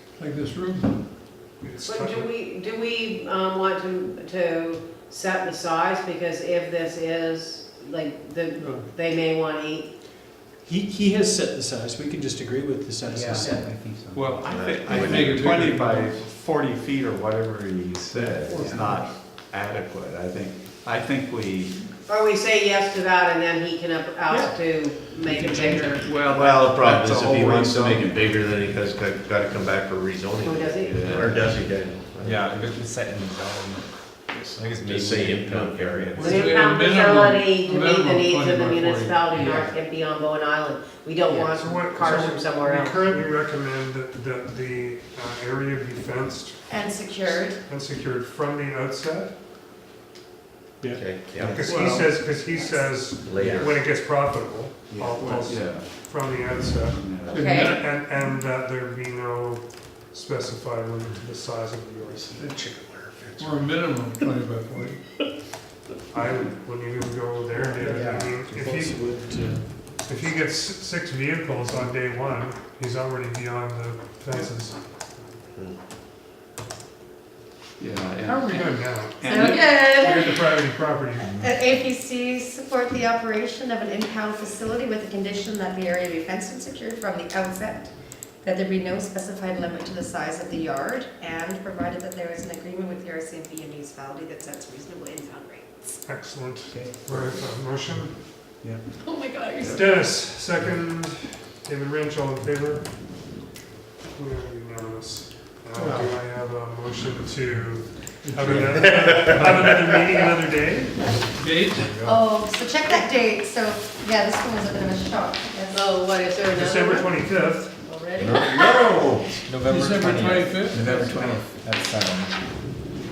Like this room? It's but do tough. we, do we um, want to, to set the size? Because if this is, like, the, they may want eight, He, he has set the size, we can just agree with the size Yeah, I he's set. think so. Well, I think, I Would make think it twenty bigger. by forty feet or whatever he said is not adequate. I think, I think we, or we say yes to that and then he can up- ask to make can it change bigger. well, Well, the problem That's is a if he whole wants to rezone. make it bigger, then he has got to come back for rezoning. Oh, does he? Yeah, Or does he? then? Yeah, if it's set in zone, I guess maybe. Just say impound area. Well, An we have a impound minimum- facility to meet the minimum needs of 20 the by 40. municipality Yeah. north and beyond Bowen Island. We don't Yeah. want So what- cars so from somewhere We else. currently recommend that, that the uh, area be fenced And secured. and secured from the outset. Okay, yeah, Because he Well- says, because he says, later. when it gets profitable, all well, all yeah. from the outset. yeah. Okay. And, and that there be no specified limit to the size of the yard. Or a minimum twenty by forty. I would- wouldn't even go there, David. I mean, if he, if he gets s- six vehicles on day one, he's already beyond the fences. How Yeah, are we doing now? So uh, and, We got good. the private property. That APC support the operation of an impound facility with the condition that the area be fenced and secured from the outset, that there be no specified limit to the size of the yard, and provided that there is an agreement with the RCMP and municipality that sets reasonable impound rates. Excellent. Okay. We're at the motion. Oh my god, are Dennis, second. David Rynch, all in favor? We are unanimous. Now, do I have a motion to have another, have another meeting another day? Date? Oh, so check that date, so, yeah, this one was a bit of a shock, yes. Oh, what, is there another December one twenty-fifth. already? No! November December twentieth. 25th? November twentieth, that's,